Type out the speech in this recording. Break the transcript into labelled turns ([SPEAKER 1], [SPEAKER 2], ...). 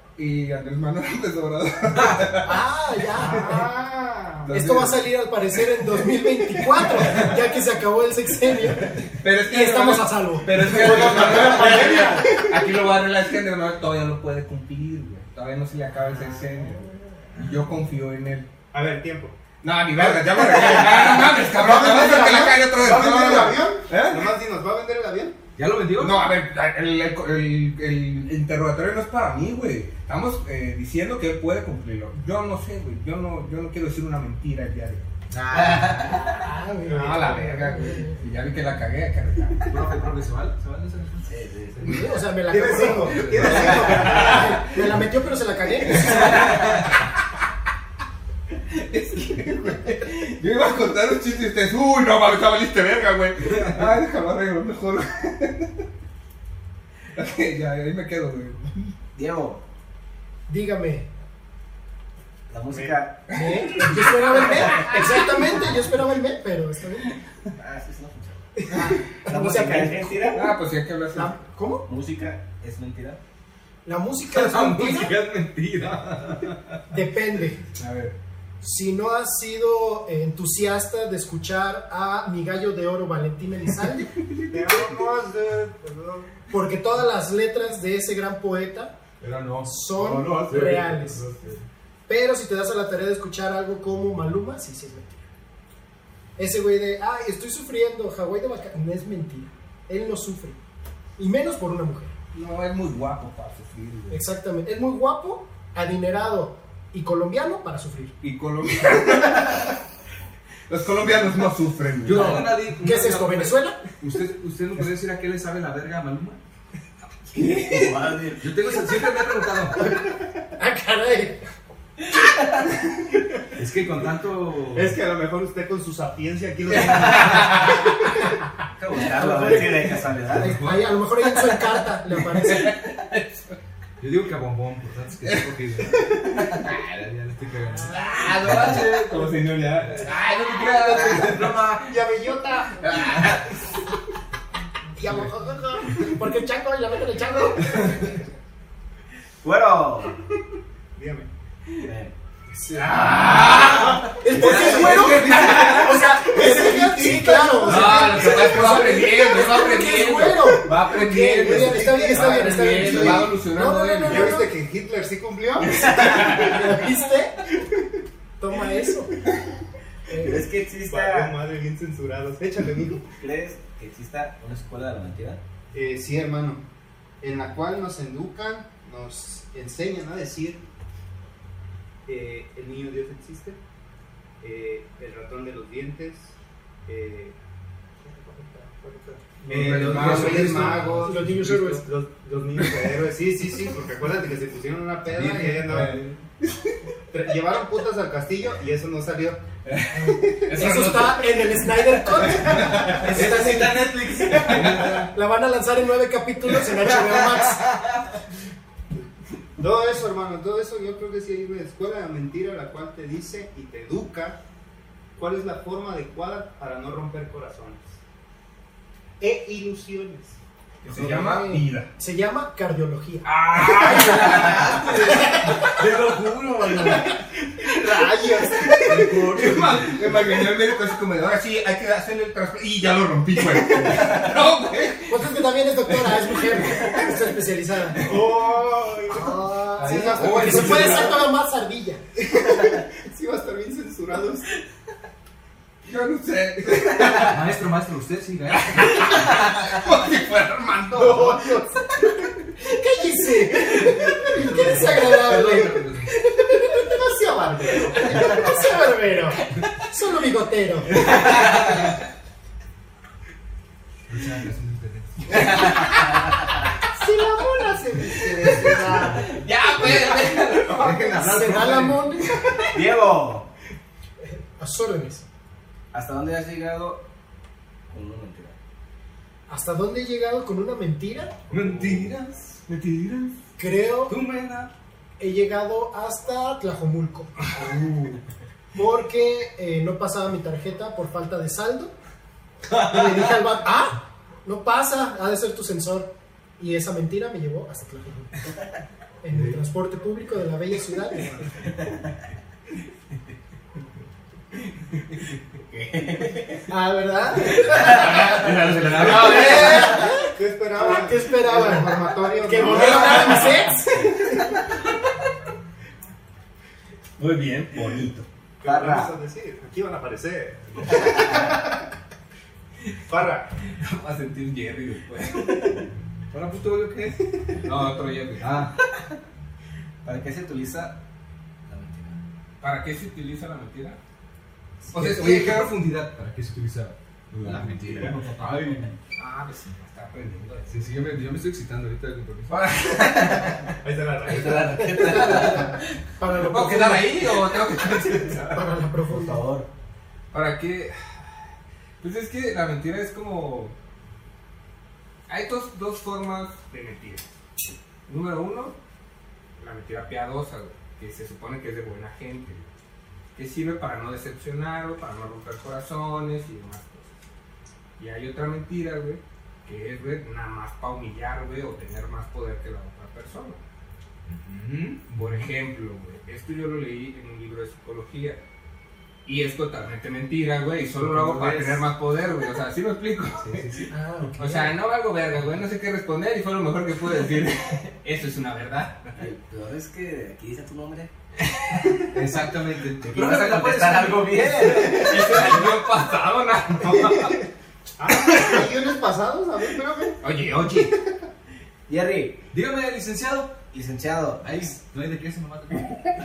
[SPEAKER 1] y Andrés Manuel López Obrador.
[SPEAKER 2] Ah, ya.
[SPEAKER 3] Ah,
[SPEAKER 2] Esto va a salir al parecer en 2024, ya que se acabó el sexenio
[SPEAKER 1] Pero es
[SPEAKER 2] y estamos
[SPEAKER 1] Andrés-
[SPEAKER 2] a salvo.
[SPEAKER 1] Pero es que Andrés Manuel- aquí lo voy a arreglar, es que Andrés Manuel todavía no puede cumplir, güey. Todavía no se le acaba el sexenio. güey. Y yo confío en él.
[SPEAKER 3] A ver, tiempo.
[SPEAKER 1] No, ni verga, ya me arreglé. No, no mames, cabrón, te vas a hacer que la calle otra vez.
[SPEAKER 3] ¿Va a vender el
[SPEAKER 1] No,
[SPEAKER 3] avión?
[SPEAKER 1] ¿Eh?
[SPEAKER 3] Nomás dinos, ¿va a vender el avión?
[SPEAKER 4] ¿Ya lo vendió?
[SPEAKER 1] No, no, a ver, el, el- el- el interrogatorio no es para mí, güey. Estamos eh, diciendo que él puede cumplirlo. Yo no sé, güey. Yo no, yo no quiero decir una mentira el día de hoy.
[SPEAKER 2] Ah, güey.
[SPEAKER 1] No, la verga, güey. Y ya vi que la cagué, carnal.
[SPEAKER 4] Profe, profe, ¿se vale? ¿Se vale esa respuesta?
[SPEAKER 5] Sí, sí, sí.
[SPEAKER 2] Sí, O sea, me la
[SPEAKER 3] Tienes
[SPEAKER 2] cagué.
[SPEAKER 3] cinco, tienes cinco.
[SPEAKER 2] Me la metió, pero se la cagué.
[SPEAKER 1] Yo iba a contar un chiste y ustedes, uy, no mames, ya valiste verga, güey. Ay, déjalo arreglo, mejor. ok, ya, ahí me quedo, güey.
[SPEAKER 5] Diego,
[SPEAKER 2] Dígame.
[SPEAKER 5] la música.
[SPEAKER 2] ¿eh? Yo esperaba el B. Exactamente, yo esperaba el B, pero está bien.
[SPEAKER 5] Ah, sí, sí, no funciona.
[SPEAKER 2] La
[SPEAKER 5] La
[SPEAKER 2] música
[SPEAKER 5] música es
[SPEAKER 2] es-
[SPEAKER 5] mentira.
[SPEAKER 1] Ah, pues sí, hay que hablar así.
[SPEAKER 2] La- ¿Cómo?
[SPEAKER 5] Música es mentira.
[SPEAKER 2] La música es
[SPEAKER 4] La
[SPEAKER 2] mentira.
[SPEAKER 4] música es mentira.
[SPEAKER 2] Depende.
[SPEAKER 1] A ver.
[SPEAKER 2] Si no has sido entusiasta de escuchar a mi gallo de oro Valentín Elizalde,
[SPEAKER 3] Te amo, de- perdón.
[SPEAKER 2] porque todas las letras de ese gran poeta
[SPEAKER 4] Pero no.
[SPEAKER 2] son reales. Pero si te das a la tarea de escuchar algo como Maluma, sí, sí es mentira. Ese güey de, ay, estoy sufriendo, Hawái de vaca, no es mentira. Él no sufre. Y menos por una mujer.
[SPEAKER 1] No, es muy guapo para sufrir, güey.
[SPEAKER 2] Exactamente. Es muy guapo, adinerado y colombiano para sufrir.
[SPEAKER 1] Y colombiano. Los colombianos no sufren, güey. Ah,
[SPEAKER 4] Yo tengo una di-
[SPEAKER 2] ¿Qué es
[SPEAKER 4] una-
[SPEAKER 2] esto, Venezuela?
[SPEAKER 4] ¿Usted, ¿Usted no puede decir a qué le sabe la verga a Maluma?
[SPEAKER 5] Madre.
[SPEAKER 4] Yo tengo esa- siempre me he preguntado.
[SPEAKER 2] Ah, caray.
[SPEAKER 4] Es que con tanto.
[SPEAKER 3] Es que a lo mejor usted con su sapiencia aquí lo tiene.
[SPEAKER 5] Te buscarlo, a ver si de casualidad.
[SPEAKER 2] Ahí- ahí, a lo mejor ahí en su carta le aparece.
[SPEAKER 4] Yo digo que a bombón, por tanto, es que sí, porque. Ah, ya le estoy cagando.
[SPEAKER 1] Ah, no manches.
[SPEAKER 3] Como señor ya.
[SPEAKER 1] Ay, no te creas. No mames.
[SPEAKER 2] Ya bellota. Y a lo mejor- Porque el chango, y la meten el chango.
[SPEAKER 5] Bueno.
[SPEAKER 3] Dígame.
[SPEAKER 5] Bien.
[SPEAKER 2] Es porque es bueno. O sea, es sí, claro. o sea,
[SPEAKER 1] No, lo que pasa Ah, es que va aprendiendo, va
[SPEAKER 2] porque es
[SPEAKER 1] aprendiendo.
[SPEAKER 2] bueno.
[SPEAKER 1] Va aprendiendo.
[SPEAKER 2] Muy bien, está bien, está bien, está bien.
[SPEAKER 1] Va evolucionando.
[SPEAKER 2] No, no, no, no,
[SPEAKER 3] ¿Ya viste que Hitler sí cumplió?
[SPEAKER 2] ¿Ya ¿Viste? Toma eso. Eh,
[SPEAKER 5] ¿Crees que exista,
[SPEAKER 3] Vale, madre, bien censurados. Échale, mijo.
[SPEAKER 5] ¿Crees que exista una escuela de la mentira?
[SPEAKER 3] Eh, sí, hermano. En la cual nos educan, nos enseñan a decir: eh, el niño Dios existe, eh, el ratón de los dientes, eh, eh,
[SPEAKER 4] Los
[SPEAKER 3] los
[SPEAKER 4] magos,
[SPEAKER 3] reyes
[SPEAKER 4] Cristo.
[SPEAKER 3] magos,
[SPEAKER 2] Los niños
[SPEAKER 3] Cristo,
[SPEAKER 2] héroes.
[SPEAKER 3] Los, los niños héroes, sí, sí, sí, porque acuérdate que se pusieron una pedra y ahí andaban. Tre- Llevaron putas al castillo y eso no salió.
[SPEAKER 2] Eso está en el Snyder Cut.
[SPEAKER 4] Esta sí está en Netflix.
[SPEAKER 2] La van a lanzar en nueve capítulos en HBO Max.
[SPEAKER 3] Todo eso, hermano, todo eso yo creo que sí hay una escuela de la mentira la cual te dice y te educa cuál es la forma adecuada para no romper corazones e ilusiones.
[SPEAKER 1] Que se llama vida.
[SPEAKER 2] Se llama cardiología.
[SPEAKER 4] Te lo juro,
[SPEAKER 3] ¡Rayos!
[SPEAKER 1] Me imaginé al médico así como de ahora sí, hay que hacerle el trasplante. Y ya lo rompí, güey. No, güey.
[SPEAKER 2] Pues es que también es doctora, es mujer, está especializada. Ah,
[SPEAKER 3] Ahí
[SPEAKER 2] sí,
[SPEAKER 3] está.
[SPEAKER 2] porque
[SPEAKER 3] Uy,
[SPEAKER 2] se
[SPEAKER 3] sí,
[SPEAKER 2] puede
[SPEAKER 3] sí.
[SPEAKER 2] ser todavía más ardilla.
[SPEAKER 3] Sí va a estar bien censurados.
[SPEAKER 1] Yo no sé.
[SPEAKER 4] Ah, Maestro, maestro, usted siga. ¿eh?
[SPEAKER 1] Como si fuera Armando.
[SPEAKER 2] ¡Cállese! ¡Qué desagradable! No sea barbero. No sea barbero. Solo bigotero. Si la mona se viste de ese lado,
[SPEAKER 1] Ya, güey.
[SPEAKER 4] Dejen hablar,
[SPEAKER 2] ¿Se da
[SPEAKER 4] profe.
[SPEAKER 2] la mona?
[SPEAKER 5] Diego,
[SPEAKER 2] A sus órdenes.
[SPEAKER 5] ¿hasta dónde has llegado con una mentira?
[SPEAKER 2] ¿Hasta dónde he llegado con una mentira?
[SPEAKER 4] Mentiras, mentiras.
[SPEAKER 2] Creo
[SPEAKER 4] Tú me das.
[SPEAKER 2] he llegado hasta Tlajomulco. Porque eh, no pasaba mi tarjeta por falta de saldo. Y le dije al banco, ah, no pasa, ha de ser tu sensor. Y esa mentira me llevó hasta Tlajomulco. En el transporte público de la bella ciudad. de Guadalajara. Ah, ¿verdad?
[SPEAKER 3] ¿Qué esperaba?
[SPEAKER 2] Ah, ¿Qué esperaba?
[SPEAKER 3] El reformatorio.
[SPEAKER 2] Que
[SPEAKER 3] ¿no?
[SPEAKER 2] volviera a hablar de mis ex.
[SPEAKER 1] Muy bien, bonito.
[SPEAKER 3] ¿Qué vamos a decir? Aquí van a aparecer. Parra,
[SPEAKER 1] Va a sentir Jerry después.
[SPEAKER 4] ¿Para puto yo qué?
[SPEAKER 1] No, otro Jerry.
[SPEAKER 4] Ah,
[SPEAKER 5] ¿Para qué se utiliza la mentira?
[SPEAKER 1] ¿Para qué se utiliza la mentira?
[SPEAKER 4] o sea, oye, qué profundidad. ¿Para qué se utiliza la mentira?
[SPEAKER 1] Ay. Ah, pues sí, está aprendiendo.
[SPEAKER 4] Sí, sí, yo me, yo me estoy excitando ahorita con permiso.
[SPEAKER 1] Para-
[SPEAKER 3] ahí está la raíz.
[SPEAKER 2] Para
[SPEAKER 1] ¿Me
[SPEAKER 2] lo
[SPEAKER 1] puedo
[SPEAKER 2] profundo,
[SPEAKER 1] quedar ahí o tengo que.?
[SPEAKER 2] Para lo
[SPEAKER 5] Por
[SPEAKER 2] profundo.
[SPEAKER 5] favor.
[SPEAKER 1] ¿Para qué? Pues es que la mentira es como. Hay dos, dos formas de mentir. Número uno, la mentira piadosa, güey, que se supone que es de buena gente, güey, que sirve para no decepcionar o para no romper corazones y demás cosas. Y hay otra mentira, güey, que es, güey, nada más para humillar, güey, o tener más poder que la otra persona. Por ejemplo, güey, esto yo lo leí en un libro de psicología. Y es totalmente mentira, güey. y Solo lo hago para tener más poder, güey. O sea, ¿sí me explico?
[SPEAKER 2] Ah, ok.
[SPEAKER 1] O sea, no valgo verga, güey. No sé qué responder y fue lo mejor que pude decir. Eso es una verdad.
[SPEAKER 5] El peor es que aquí dice tu nombre.
[SPEAKER 4] Exactamente.
[SPEAKER 5] Pero no puedes contestar algo bien.
[SPEAKER 1] Eso no ha pasado nada. no.
[SPEAKER 3] Ah, guiones pasados, a ver, espérame.
[SPEAKER 1] Oye, oye.
[SPEAKER 5] Jerry,
[SPEAKER 4] Dígame, licenciado.
[SPEAKER 5] licenciado.
[SPEAKER 4] Ahí, no hay de qué se nomás.